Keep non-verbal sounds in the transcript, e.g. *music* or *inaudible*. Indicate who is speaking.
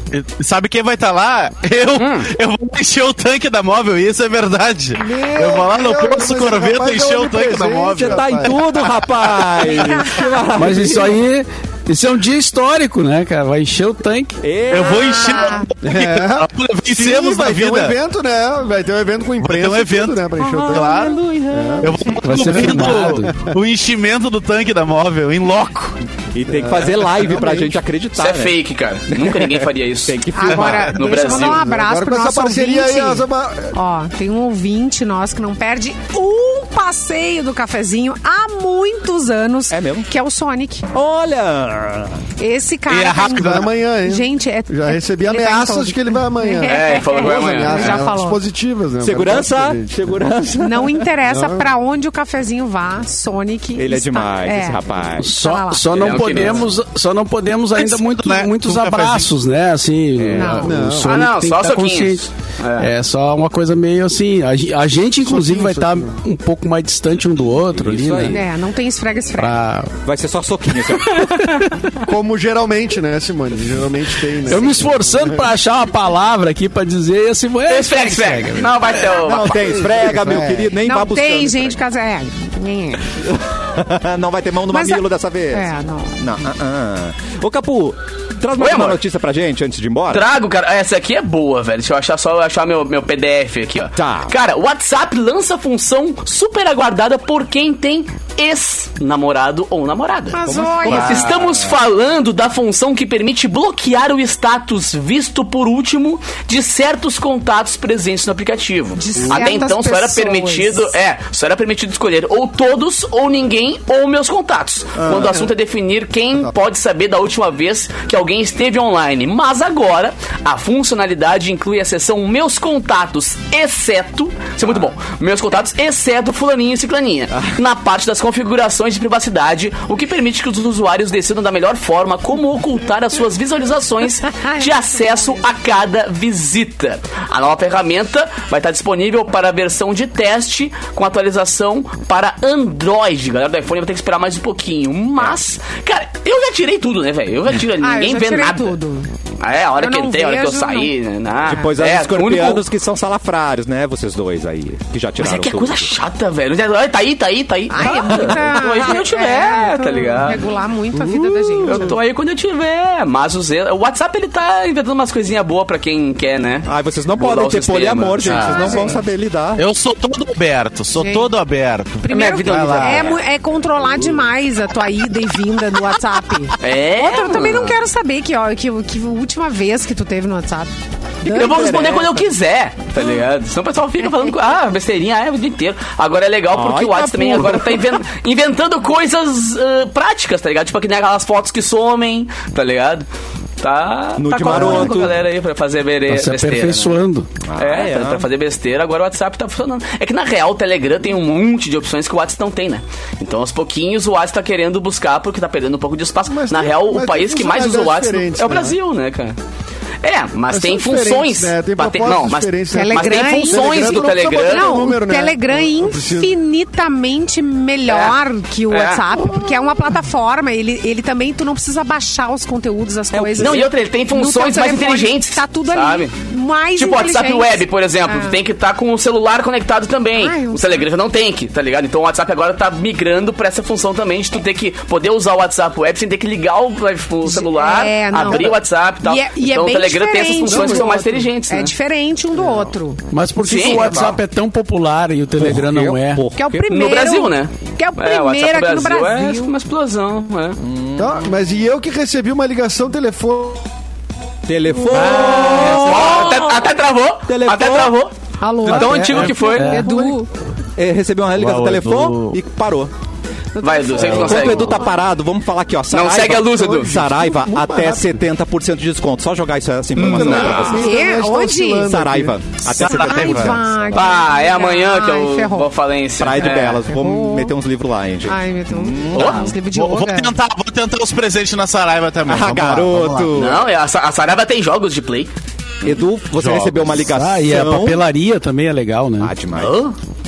Speaker 1: E Sabe quem vai estar lá? Eu, eu vou encher o tanque da móvel, isso é verdade. eu vou lá no
Speaker 2: Deus,
Speaker 1: posto
Speaker 2: mas esse
Speaker 1: Corveta
Speaker 2: rapaz
Speaker 1: encher
Speaker 2: é
Speaker 1: o tanque da
Speaker 2: onipresente,
Speaker 3: Você
Speaker 1: móvel.
Speaker 3: tá em
Speaker 2: rapaz.
Speaker 3: tudo, rapaz! Que maravilha.
Speaker 4: Mas isso aí, isso é um dia histórico, né, cara? Vai encher o tanque.
Speaker 3: Ei,
Speaker 1: Eu vou encher o tanque. Vencemos
Speaker 2: Ah. É. Sim,
Speaker 1: na
Speaker 2: vai ter um
Speaker 1: vida.
Speaker 2: evento, né? Vai ter um evento com
Speaker 1: ter
Speaker 2: imprensa.
Speaker 1: um
Speaker 2: e tudo,
Speaker 1: evento.
Speaker 2: né? Pra encher o tanque.
Speaker 1: Claro. Eu vou
Speaker 4: Vai ser filmado.
Speaker 1: o enchimento do tanque da móvel em loco.
Speaker 3: E tem que fazer live pra
Speaker 2: Realmente.
Speaker 3: gente acreditar.
Speaker 5: Isso é
Speaker 3: né?
Speaker 5: fake, cara. Nunca ninguém faria isso.
Speaker 3: Tem que filmar.
Speaker 6: Agora,
Speaker 5: No
Speaker 6: deixa eu mandar
Speaker 5: Brasil.
Speaker 6: um abraço
Speaker 2: Agora
Speaker 6: pro
Speaker 2: com essa
Speaker 6: nosso
Speaker 2: parceria aí,
Speaker 6: ouvinte.
Speaker 2: essa ba-
Speaker 6: Ó, tem um ouvinte nosso que não perde um passeio do cafezinho há muitos anos.
Speaker 3: É mesmo?
Speaker 6: Que é o Sonic.
Speaker 3: Olha!
Speaker 6: Esse cara.
Speaker 1: E é
Speaker 6: tá
Speaker 1: rápido,
Speaker 6: em-
Speaker 2: Vai amanhã, hein?
Speaker 6: Gente, é.
Speaker 2: Já
Speaker 6: é-
Speaker 2: recebi
Speaker 6: ele tá em
Speaker 2: ameaças
Speaker 6: todo.
Speaker 2: de que ele vai amanhã.
Speaker 5: É, ele falou que vai
Speaker 2: Boas
Speaker 5: amanhã.
Speaker 2: ameaças,
Speaker 6: Já
Speaker 2: né?
Speaker 6: falou.
Speaker 2: Positivas, né?
Speaker 3: Segurança!
Speaker 2: Fantástico, gente.
Speaker 3: Segurança!
Speaker 6: Não interessa pra onde o cafezinho vá, Sonic.
Speaker 3: Ele é
Speaker 6: está-
Speaker 3: demais,
Speaker 6: é.
Speaker 3: esse rapaz.
Speaker 6: Vai lá.
Speaker 4: Só, só
Speaker 5: Ele é
Speaker 4: não
Speaker 5: um
Speaker 4: podemos, só não podemos ainda
Speaker 1: Mas,
Speaker 4: muito,
Speaker 1: né,
Speaker 4: muitos
Speaker 1: um cafezinho.
Speaker 4: abraços, né? Assim,
Speaker 6: Não.
Speaker 4: o-
Speaker 2: Não.
Speaker 4: o Sonic
Speaker 5: Ah, não,
Speaker 4: tem
Speaker 5: só
Speaker 4: que tá
Speaker 5: soquinhos.
Speaker 4: consciente. É. só uma coisa meio assim. A, ge- a gente, inclusive,
Speaker 2: Soquinho,
Speaker 4: vai estar
Speaker 2: soquinho.
Speaker 4: um pouco mais distante um do outro
Speaker 3: Isso
Speaker 4: ali,
Speaker 3: aí.
Speaker 4: né?
Speaker 6: É, não tem esfrega esfrega.
Speaker 4: Pra-
Speaker 3: Vai ser só soquinho. assim, ó.
Speaker 2: Como geralmente, né, Simone? Geralmente tem, né?
Speaker 4: Eu me esforçando pra achar uma palavra aqui pra dizer assim, é,
Speaker 5: Esfrega, esfrega. Não, vai ter o...
Speaker 3: Não tem esfrega, meu
Speaker 2: É.
Speaker 3: querido, nem vá
Speaker 6: Não
Speaker 3: buscando.
Speaker 6: tem gente casa. É.
Speaker 3: *laughs* Não vai ter mão no
Speaker 6: Mas
Speaker 3: mamilo
Speaker 6: a-
Speaker 3: dessa vez.
Speaker 6: É, não.
Speaker 3: Não, ah, ah. Ô, Capu, traz mais
Speaker 5: Oi,
Speaker 3: uma
Speaker 5: amor.
Speaker 3: notícia pra gente antes de ir embora.
Speaker 5: Trago, cara. Essa aqui é boa, velho. Deixa eu achar só eu achar meu, meu PDF aqui, ó.
Speaker 3: Tá.
Speaker 5: Cara, o WhatsApp lança a função super aguardada por quem tem ex-namorado ou namorada.
Speaker 6: Mas olha.
Speaker 5: Mas Estamos falando da função que permite bloquear o status visto por último de certos contatos presentes no aplicativo.
Speaker 6: De
Speaker 5: Até
Speaker 6: certas
Speaker 5: então só era
Speaker 6: pessoas.
Speaker 5: permitido, é, só era permitido escolher ou todos, ou ninguém, ou meus contatos. Quando o assunto é definir quem pode saber da última vez que alguém esteve online. Mas agora, a funcionalidade inclui a seção meus contatos, exceto, isso é muito bom, meus contatos, exceto fulaninho e ciclaninha, na parte das configurações de privacidade, o que permite que os usuários decidam da melhor forma como ocultar as suas visualizações de acesso a cada visita. A nova ferramenta vai estar disponível para a versão de teste com atualização para Android. Galera do iPhone vai ter que esperar mais um pouquinho. Mas, cara, eu já tirei tudo, né, velho? Eu já tirei,
Speaker 6: Ah,
Speaker 5: ninguém
Speaker 6: eu já
Speaker 5: vê
Speaker 6: tirei
Speaker 5: nada.
Speaker 6: tudo.
Speaker 5: Ah, É, a hora
Speaker 6: Eu
Speaker 5: que
Speaker 6: não
Speaker 5: entrei, a hora que eu
Speaker 6: vejo,
Speaker 5: saí, né? Ah,
Speaker 3: Depois
Speaker 5: é,
Speaker 3: os escorpianos
Speaker 5: o único-
Speaker 3: que são salafrários, né? Vocês dois aí, que já
Speaker 5: Mas
Speaker 3: tiraram
Speaker 5: é que é
Speaker 3: tudo.
Speaker 5: coisa chata, velho. Olha, Tá aí, tá aí, tá aí.
Speaker 6: Ai, é
Speaker 5: *laughs* Hoje
Speaker 6: muita.
Speaker 5: eu tiver,
Speaker 6: é,
Speaker 5: tá ligado? Uh,
Speaker 6: Regular muito a vida da gente.
Speaker 5: Eu tô aí quando eu tiver. Mas o, Zé- o WhatsApp ele tá inventando umas coisinhas boas pra quem quer, né?
Speaker 3: Ai, vocês não
Speaker 5: Mudar
Speaker 3: podem
Speaker 5: o
Speaker 3: ter
Speaker 5: sistema.
Speaker 3: poliamor, gente.
Speaker 5: Ah,
Speaker 3: vocês não vão
Speaker 6: gente.
Speaker 3: saber lidar.
Speaker 1: Eu sou todo aberto, sou
Speaker 6: Gente.
Speaker 1: todo aberto.
Speaker 5: Minha vida
Speaker 6: é,
Speaker 5: é um livro aberto.
Speaker 6: mu- é controlar demais a tua ida e vinda no
Speaker 5: *laughs*
Speaker 6: WhatsApp.
Speaker 5: É.
Speaker 6: Outra, eu também não
Speaker 5: mano.
Speaker 6: quero saber que, ó, que, que a última vez que tu teve no WhatsApp.
Speaker 5: Eu vou responder quando eu quiser, tá ligado? Senão o pessoal fica falando, ah, besteirinha, ah, é o dia inteiro. Agora é legal porque
Speaker 3: Ai,
Speaker 5: o WhatsApp também
Speaker 3: Capu.
Speaker 5: agora tá *laughs* inven- inventando coisas ah, práticas, tá ligado? Tipo que nem aquelas fotos que somem, tá ligado? Tá,
Speaker 3: Nude
Speaker 5: tá colaborando
Speaker 3: maroto.
Speaker 5: com a galera aí pra fazer bere-
Speaker 4: Tá se
Speaker 5: besteira. né?
Speaker 4: aperfeiçoando.
Speaker 5: É, pra, pra fazer besteira, agora o WhatsApp tá funcionando. É que na real o Telegram tem um monte de opções que o WhatsApp não tem, né? Então aos pouquinhos o WhatsApp tá querendo buscar porque tá perdendo um pouco de espaço.
Speaker 2: Mas
Speaker 5: na
Speaker 2: tem-
Speaker 5: real,
Speaker 2: mas
Speaker 5: o
Speaker 2: tem
Speaker 5: país que mais usa o
Speaker 2: funcionalidades
Speaker 5: WhatsApp é
Speaker 2: diferentes,
Speaker 5: o
Speaker 2: né?
Speaker 5: Brasil, né, cara? É, mas, tem
Speaker 2: são diferentes,
Speaker 5: funções.
Speaker 2: né? Tem
Speaker 5: mas não,
Speaker 2: propostas
Speaker 5: mas,
Speaker 2: diferentes,
Speaker 6: né?
Speaker 5: mas tem
Speaker 6: Telegram,
Speaker 5: funções
Speaker 2: Telegram,
Speaker 5: do
Speaker 2: tu não precisa
Speaker 5: Telegram.
Speaker 2: botar
Speaker 6: Não,
Speaker 2: o número,
Speaker 6: o
Speaker 2: né?
Speaker 6: Telegram é
Speaker 2: Eu preciso.
Speaker 6: infinitamente melhor que o
Speaker 5: É.
Speaker 6: WhatsApp, porque é uma plataforma, ele, ele também, tu não precisa baixar os conteúdos, as
Speaker 5: É,
Speaker 6: coisas.
Speaker 5: não, e outra, ele tem
Speaker 6: No teu
Speaker 5: funções mais
Speaker 6: telefone,
Speaker 5: inteligentes.
Speaker 6: Tá tudo
Speaker 5: sabe?
Speaker 6: ali, mais
Speaker 5: Tipo o WhatsApp
Speaker 6: inteligente.
Speaker 5: Web, por exemplo,
Speaker 6: Ah.
Speaker 5: tu tem que estar com o celular conectado também.
Speaker 6: Ah, eu
Speaker 5: o
Speaker 6: sei.
Speaker 5: Telegram não tem que, tá ligado? Então o WhatsApp agora tá migrando pra essa função também de tu ter que poder usar o WhatsApp Web sem ter que ligar o, o celular,
Speaker 6: É, não.
Speaker 5: abrir o WhatsApp e tal.
Speaker 6: E é, e é
Speaker 5: então o
Speaker 6: bem
Speaker 5: Telegram tem essas
Speaker 6: diferente
Speaker 5: funções
Speaker 6: um
Speaker 5: que
Speaker 6: do
Speaker 5: são mais
Speaker 6: outro.
Speaker 5: inteligentes, né?
Speaker 6: É diferente um do outro.
Speaker 4: Mas por que,
Speaker 5: Sim,
Speaker 4: que o WhatsApp é tão popular e o Telegram não é?
Speaker 6: Que é o primeiro.
Speaker 5: No Brasil, né?
Speaker 6: Que é o
Speaker 5: É,
Speaker 6: primeiro
Speaker 5: WhatsApp
Speaker 6: aqui no Brasil.
Speaker 5: É uma explosão, é.
Speaker 2: Tá, mas e eu que recebi uma ligação telefônica.
Speaker 3: Telefone.
Speaker 5: Ó, até, até travou,
Speaker 3: É, Telefone.
Speaker 5: até travou.
Speaker 6: Alô,
Speaker 5: De Tão antigo que foi.
Speaker 4: é.
Speaker 6: Edu.
Speaker 3: É, recebeu uma ligação do
Speaker 4: Uau,
Speaker 3: telefone
Speaker 4: Edu.
Speaker 3: e parou.
Speaker 5: Vai, Edu, você que
Speaker 3: Enquanto o
Speaker 5: consegue.
Speaker 3: Edu tá parado, vamos falar aqui, ó. Saraiva,
Speaker 5: segue a luz, Edu.
Speaker 3: Saraiva,
Speaker 2: Muito
Speaker 3: até
Speaker 2: rápido.
Speaker 3: 70% de desconto. Só jogar isso, essa informação pra você.
Speaker 6: É, onde?
Speaker 3: Saraiva, até 70%.
Speaker 6: Ai,
Speaker 5: Pá, é amanhã que
Speaker 6: Ai,
Speaker 5: eu
Speaker 6: ferrou.
Speaker 5: vou falência.
Speaker 3: Praia de
Speaker 5: É.
Speaker 3: Belas. Vou
Speaker 6: Ferrou.
Speaker 3: meter uns livros lá, hein, gente.
Speaker 6: Ai, meu Deus. Ah, Os livros de
Speaker 1: Vou, vou
Speaker 6: yoga.
Speaker 1: tentar, vou tentar os presentes na Saraiva também.
Speaker 3: Ah,
Speaker 1: Vamos lá, vamos lá.
Speaker 3: garoto.
Speaker 5: Não, é, a, Sa- a Saraiva tem jogos de play.
Speaker 3: Edu, você
Speaker 1: Jogos.
Speaker 3: recebeu uma ligação.
Speaker 4: Ah, e a papelaria também é legal, né?
Speaker 3: Ah, demais.